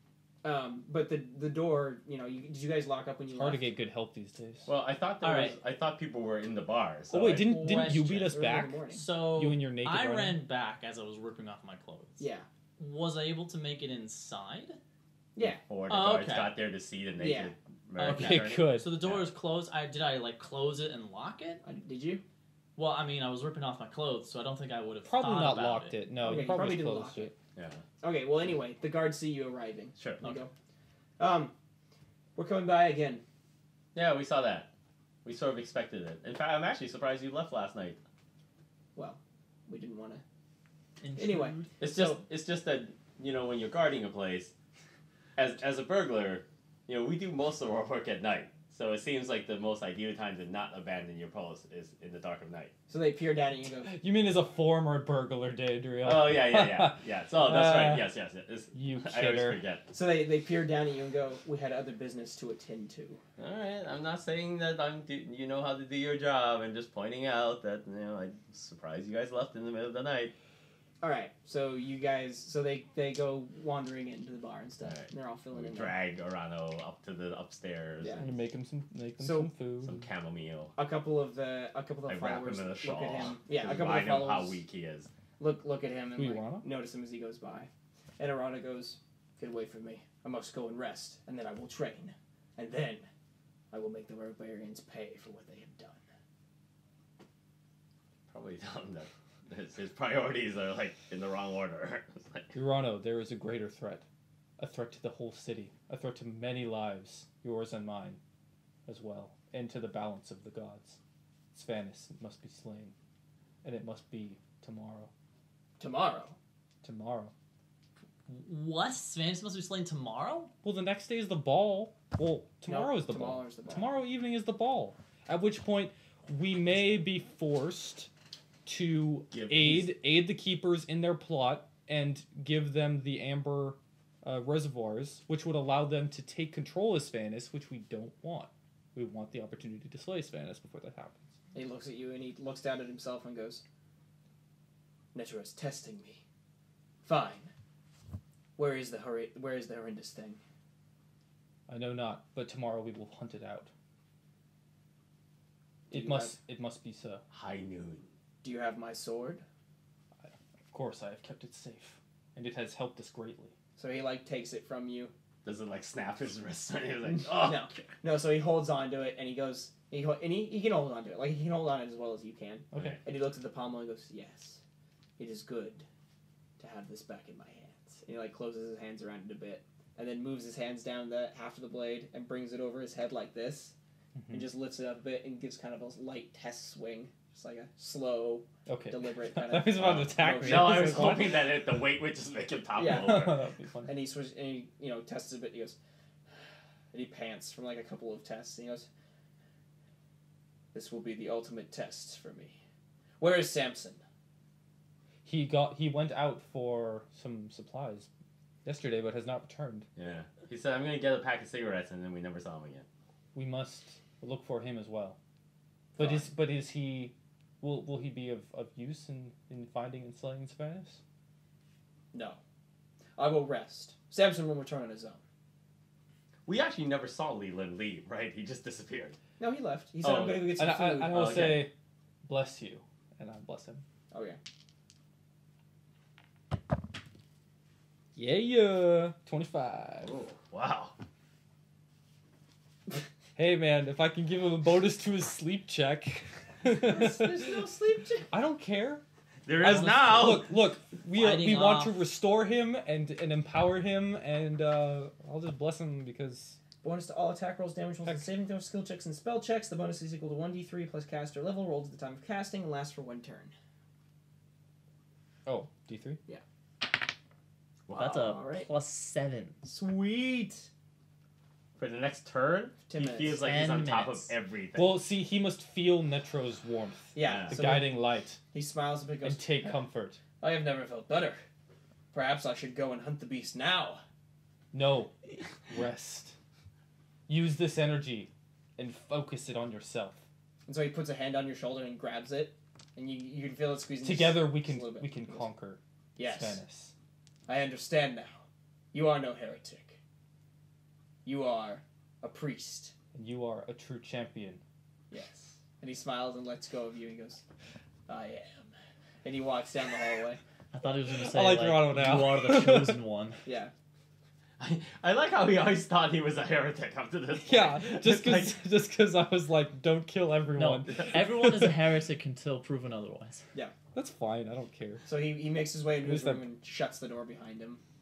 Um, but the the door, you know, you, did you guys lock up when you It's hard to get good help these days. Well, I thought there All was. I thought people were in the bar. So oh wait, I- didn't didn't you beat us Early in the back? morning. so You and your naked. I running? ran back as I was ripping off my clothes. Yeah, Was I able to make it inside? yeah. Before the Oh, guards okay. got there to see the naked. Yeah. American Okay, attorney. good. So the door Yeah. is closed. I did I like close it and lock it? Uh, did you? Well, I mean, I was ripping off my clothes, so I don't think I would have Probably thought not about locked it. No, Okay, you you probably, probably just didn't lock it. Yeah. Okay. Well, anyway, the guards see you arriving. Sure. There you Okay. go. Um, we're coming by again. Yeah, we saw that. We sort of expected it. In fact, I'm actually surprised you left last night. Well, we didn't want to. Anyway. It's So- just it's just that you know when you're guarding a place, as as a burglar, you know we do most of our work at night. So it seems like the most ideal time to not abandon your post is in the dark of night. So they peer down at you and go, You mean as a former burglar, Da'dreal? Oh yeah, yeah, yeah, yeah. So that's Uh, right. Yes, yes, yes. You I always kidder. forget. so they they peer down at you and go, "We had other business to attend to." All right, I'm not saying that I'm do, you know how to do your job. I'm just pointing out that you know I'm surprised you guys left in the middle of the night. All right. So you guys, so they they go wandering into the bar and stuff. Alright. And they're all filling We in. there. drag Arano up to the upstairs. Yeah. I'm make him some make him So- some food. Some chamomile. A couple of the a couple of I the wrap him followers in a look shawl. at him. Yeah, to a couple of remind him how weak he is. look look at him and Who, like, Rana? notice him as he goes by. And Arano goes, "Get away from me! I must go and rest, and then I will train, and then I will make the barbarians pay for what they have done." Probably tell him that his, his priorities are like in the wrong order. It's like, Arano, there is a greater threat. A threat to the whole city. A threat to many lives, yours and mine, as well, and to the balance of the gods. Svanus must be slain. And it must be tomorrow. Tomorrow. Tomorrow. What? Svanus must be slain tomorrow? Well, the next day is the ball. Well, tomorrow No, is the ball. tomorrow's the ball. Tomorrow evening is the ball. At which point, we may be forced to Give aid aid the keepers in their plot and give them the amber uh, reservoirs, which would allow them to take control of Svanus, which we don't want. We want the opportunity to slay Svanus before that happens. He looks at you and he looks down at himself and goes, Netra is testing me. Fine. Where is the hurry? Where is the horrendous thing? I know not, but tomorrow we will hunt it out. Do It you must. It must be so. high noon. Do you have my sword? Of course, I have kept it safe, and it has helped us greatly. So he like takes it from you. Does it like snap his wrist? And he's like, oh, No. No, so he holds on to it and he goes, he ho- and he, he can hold on to it. Like he can hold on it as well as you can. Okay. And he looks at the pommel and goes, Yes, it is good to have this back in my hands. And he like closes his hands around it a bit, and then moves his hands down the half of the blade and brings it over his head like this, and Mhm. just lifts it up a bit and gives kind of a light test swing, just like a slow, Okay. deliberate kind I of. was about to Uh, attack me. No, I was was like, what? hoping that it, the weight would just make him topple Yeah. over. That'd be funny. And he switches, and he you know tests a bit. And he goes, and he pants from like a couple of tests. And he goes, "This will be the ultimate test for me. Where is Samson? He got. He went out for some supplies yesterday, but has not returned. Yeah. He said, I'm going to get a pack of cigarettes, and then we never saw him again. We must look for him as well. But is but is he? Will will he be of, of use in, in finding and slaying Svanus? No, I will rest. Samson will return on his own. We actually never saw Leland leave, right? He just disappeared. No, he left. He said, Oh, "I'm going to go get some And I, food." I, I will oh, Okay. say, bless you, and I bless him. oh yeah. Yeah, yeah. Twenty five. Oh, wow. Hey man, if I can give him a bonus to his sleep check. There's, there's no sleep check. I don't care. There is I now. Look, look. We are, Fighting we want off. to restore him and and empower him, and uh, I'll just bless him because Bonus to all attack rolls, damage rolls, and saving throws, skill checks, and spell checks. The bonus is equal to 1d3 plus caster level rolled at the time of casting and lasts for one turn. Oh, D three. yeah That's a Alright. plus seven. Sweet! For the next turn, 10 he minutes. feels like he's 10 on top of minutes. everything. Well, see, he must feel Netro's warmth, Yeah, The the so guiding light, he smiles a bit and and take comfort. I have never felt better. Perhaps I should go and hunt the beast now. No, rest. Use this energy, and focus it on yourself. And so he puts a hand on your shoulder and grabs it, and you you can feel it squeezing. Together, we just a can little bit. we can conquer Yes, Svanus. I understand now. You are no heretic. You are a priest. And you are a true champion. Yes. And he smiles and lets go of you and goes, I am. And he walks down the hallway. I thought he was gonna say I like like, Geronimo now. you are the chosen one. Yeah. I, I like how he always thought he was a heretic up to this point. Yeah, just Like, because just because I was like, don't kill everyone. No, Everyone is a heretic until proven otherwise. Yeah, that's fine. I don't care. So he, he makes his way into Who's his room that- and shuts the door behind him.